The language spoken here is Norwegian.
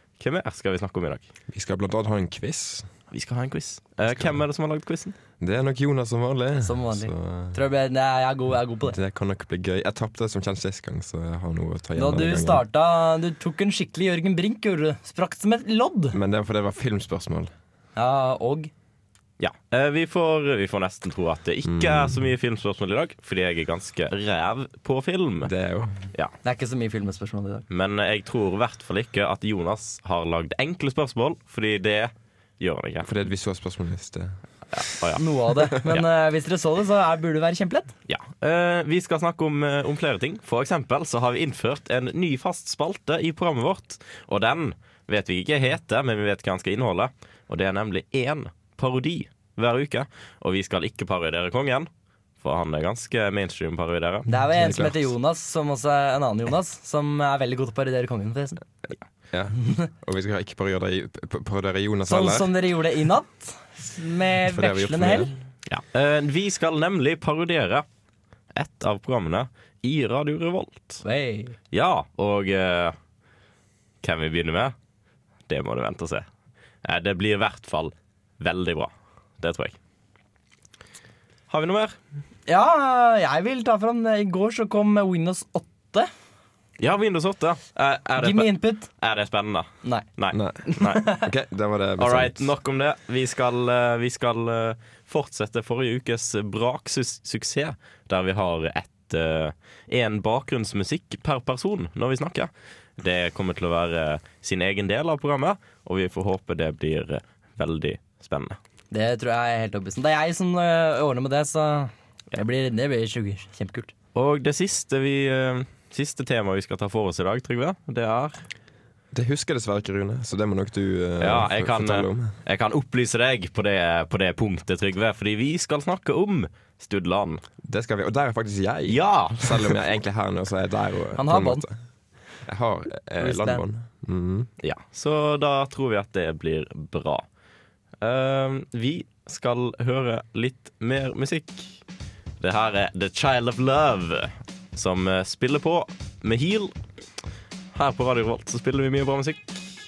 hva mer skal vi snakke om i dag? Vi skal blant annet ha en quiz. Vi skal ha en quiz. Eh, hvem er det som har lagd quizen? Det er nok Jonas som vanlig. Som vanlig. Så eh, Tror jeg, ble- nei, jeg, er god, jeg er god på det. det kan nok bli gøy. Jeg tapte som kjent sist gang, så jeg har noe å ta igjen. Da du denne gangen. starta Du tok en skikkelig Jørgen Brink, gjorde du. Sprakk som et lodd. Men det er fordi det var filmspørsmål. Ja, og Ja. Eh, vi, får, vi får nesten tro at det ikke er så mye Mm. filmspørsmål i dag, fordi jeg er ganske ræv på film. Det er jo det er ikke så mye filmspørsmål i dag. Men jeg tror i hvert fall ikke at Jonas har lagd enkle spørsmål, fordi det gjør han ikke. fordi at vi så spørsmålet i sted. Å, ja. Noe av det. Men eh, hvis dere så det, så er, burde det være kjempelett. Ja. Eh, vi skal snakke om, eh, om flere ting. For eksempel så har vi innført en ny fast spalte i programmet vårt. Og den vet vi ikke heter, men vi vet hva den skal inneholde. Og det er nemlig én parodi hver uke. Og vi skal ikke parodiere kongen, for han er ganske mainstream parodierer. Det er jo en Helt som heter klart. Jonas, som også er en annen Jonas, som er veldig god til å parodiere kongen, forresten. Ja. Og vi skal ikke parodiere Jonas Sånn heller. som dere gjorde i natt, med For det har vi gjort vekslende for hell. Ja. Eh, vi skal nemlig parodiere ett av programmene i Radio Revolt. Hey. Ja, og eh, hvem vi begynner med, det må du vente og se. Eh, det blir i hvert fall veldig bra. Det tror jeg. Har vi noe mer? Ja, jeg vil ta fram I går så kom Windows 8. Ja, Windows 8. Eh, er, det Give me spe- input. er det spennende? Nei. Nei. Nei. Nei. OK, da var det All right, nok om det. Vi skal, eh, vi skal eh, fortsette forrige ukes braksuksess, der vi har ett eh, en bakgrunnsmusikk per person når vi snakker. Det kommer til å være sin egen del av programmet, og vi får håpe det blir eh, veldig spennende. Det tror jeg er helt overbevist. om. Det er jeg som øh, ordner med det, så det blir, det blir sjukt. kjempekult. Og det siste, vi, eh, siste temaet vi skal ta for oss i dag, Trygve, det er Det husker jeg dessverre ikke, Rune, så det må nok du eh, Ja, jeg f- kan, fortelle om. jeg kan opplyse deg på det, på det punktet, Trygve, fordi vi skal snakke om Studland. Det skal vi. Og der er faktisk jeg. Ja! Selv om jeg er egentlig er her nå, så er jeg der. Og, Han har på en bånd. måte. Jeg har eh, Wristband. landbånd. Mhm. Ja, så da tror vi at det blir bra. Ehm, vi skal høre litt mer musikk. Det her er The Child of Love, som eh, spiller på med Heal. Her på Radio Revolt så spiller vi mye bra musikk.